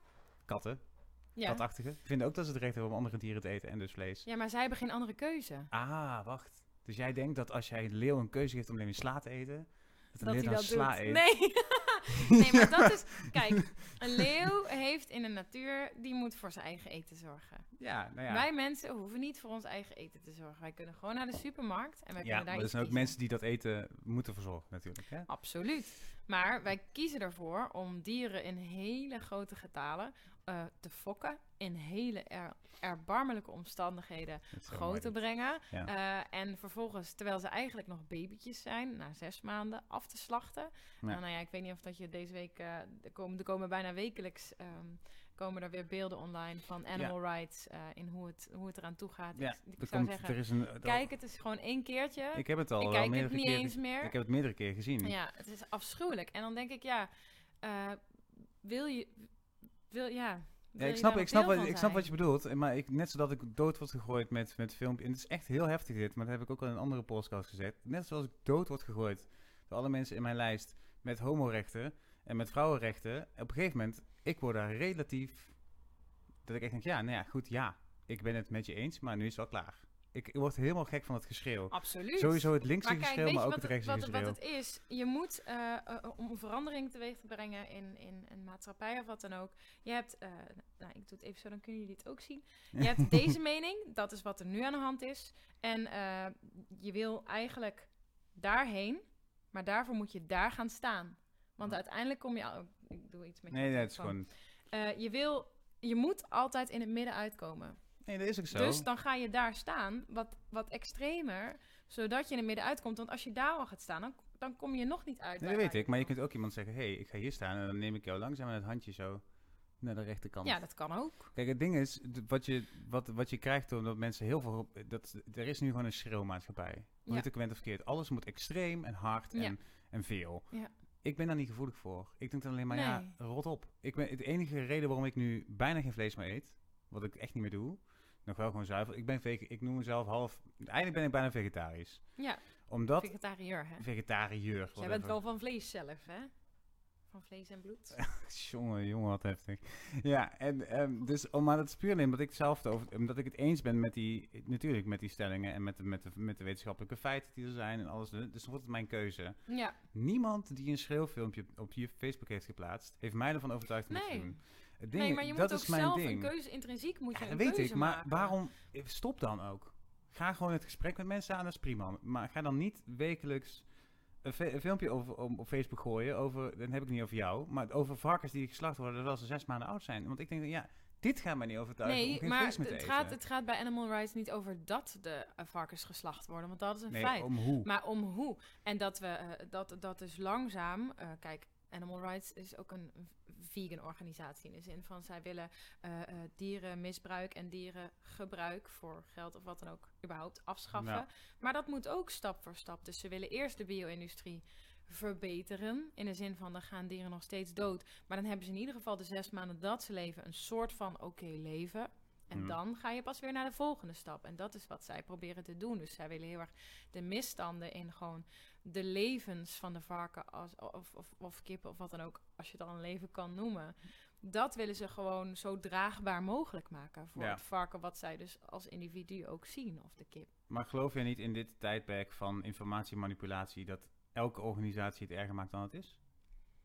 katten, Ja. katachtigen, vinden ook dat ze het recht hebben om andere dieren te eten en dus vlees. ja, maar zij hebben geen andere keuze. Ah, wacht. Dus jij denkt dat als jij een leeuw een keuze geeft om alleen sla te eten, dat hij dat doet. eet? Nee. nee, maar dat is... Kijk, een leeuw heeft in de natuur... Die moet voor zijn eigen eten zorgen. Ja, nou ja. Wij mensen hoeven niet voor ons eigen eten te zorgen. Wij kunnen gewoon naar de supermarkt en wij ja, kunnen maar daar er iets zijn ook kiezen. mensen die dat eten moeten verzorgen natuurlijk. Hè? Absoluut. Maar wij kiezen ervoor om dieren in hele grote getalen eh, te fokken. In hele er- erbarmelijke omstandigheden groot te brengen. Ja. Eh, en vervolgens, terwijl ze eigenlijk nog babytjes zijn, na zes maanden af te slachten. Nou, nou ja, ik weet niet of dat je deze week, eh, er, komen, er komen bijna wekelijks ehm, komen er weer beelden online van animal rights in hoe het, hoe het eraan toe gaat. Ja, ik ik zou komt, zeggen, er is een... kijk het is gewoon één keertje. ik heb het al ik kijk het niet keren eens meer. Ik heb het meerdere keren gezien. Ja, het is afschuwelijk. En dan denk ik, ja, wil je, wil, ja... ik snap, ik, snap wat, ik snap wat je bedoelt. Maar ik, net zodat ik dood word gegooid met, met filmpjes. En het is echt heel heftig dit. Maar dat heb ik ook al in een andere podcast gezegd. Net zoals ik dood word gegooid door alle mensen in mijn lijst met homorechten en met vrouwenrechten. Op een gegeven moment, ik word daar relatief... Dat ik echt denk, ja, nou ja, goed, ja. Ik ben het met je eens, maar nu is het wel klaar. Ik, word helemaal gek van het geschreeuw. Absoluut. Sowieso het linkse Maar kijk, geschreeuw, maar ook wat, het rechtse wat, geschreeuw. wat het is? Je moet, eh, eh, om een verandering teweeg te brengen in, in een maatschappij of wat dan ook. Je hebt, eh, nou ik doe het even zo, dan kunnen jullie het ook zien. Je hebt deze mening, dat is wat er nu aan de hand is. En eh, je wil eigenlijk daarheen, maar daarvoor moet je daar gaan staan. Want uiteindelijk kom je... al- ik doe iets met je Nee, het is gewoon... Eh, je wil... Je moet altijd in het midden uitkomen. Nee, dat is ook zo. Dus dan ga je daar staan, wat, wat extremer, zodat je in het midden uitkomt. Want als je daar al gaat staan, dan, dan kom je nog niet uit. Nee, dat weet ik. Maar je kunt ook iemand zeggen, hé, hey, ik ga hier staan en dan neem ik jou langzaam met het handje zo naar de rechterkant. Ja, dat kan ook. Kijk, het ding is, wat je, wat, wat je krijgt doordat mensen heel veel... Dat, er is nu gewoon een schreeuwmaatschappij. Hoe Ja. het verkeerd. Alles moet extreem en hard Ja. en, en veel. Ja. Ik ben daar niet gevoelig voor. Ik denk dan alleen maar, ja, rot op. Ik ben, de enige reden waarom ik nu bijna geen vlees meer eet, wat ik echt niet meer doe, nog wel gewoon zuivel. Ik ben vege- ik noem mezelf half... Eigenlijk ben ik bijna vegetarisch. Ja, Omdat... vegetariër, hè? Vegetariër. Jij bent wel van vlees zelf, hè? Van vlees en bloed. Jongen, jongen, wat heftig. Ja, en ehm, dus, oh, maar dat is puur alleen omdat ik zelf, over, omdat ik het eens ben met die, natuurlijk met die stellingen en met de, met de, met de wetenschappelijke feiten die er zijn en alles. Dus wordt het mijn keuze. Ja, Niemand die een schreeuwfilmpje op je Facebook heeft geplaatst, heeft mij ervan overtuigd om het te doen. Ding, nee, maar je dat moet is ook mijn zelf ding. een keuze, intrinsiek moet je Ja, een weet keuze ik, maar maken. waarom? Stop dan ook. Ga gewoon het gesprek met mensen aan, dat is prima. Maar ga dan niet wekelijks een, fi- een filmpje over, om, op Facebook gooien over, dan heb ik het niet over jou, maar over varkens die geslacht worden terwijl ze zes maanden oud zijn. Want ik denk, ja, dit gaat mij niet overtuigen Nee, maar het eten. gaat, het gaat bij animal rights niet over dat de varkens geslacht worden, want dat is een nee, feit. om hoe. Maar om hoe. En dat we eh, dat, dat dus langzaam. eh, kijk, Animal Rights is ook een vegan organisatie. In de zin van zij willen eh, eh, dierenmisbruik en dierengebruik voor geld of wat dan ook überhaupt afschaffen. Ja. Maar dat moet ook stap voor stap. Dus ze willen eerst de bio-industrie verbeteren. In de zin van dan gaan dieren nog steeds dood. Maar dan hebben ze in ieder geval de zes maanden dat ze leven een soort van oké leven. En Hmm. dan ga je pas weer naar de volgende stap. En dat is wat zij proberen te doen. Dus zij willen heel erg de misstanden in gewoon de levens van de varken als, of, of, of kippen of wat dan ook, als je het al een leven kan noemen. Dat willen ze gewoon zo draagbaar mogelijk maken voor Ja. het varken, wat zij dus als individu ook zien, of de kip. Maar geloof jij niet in dit tijdperk van informatiemanipulatie dat elke organisatie het erger maakt dan het is?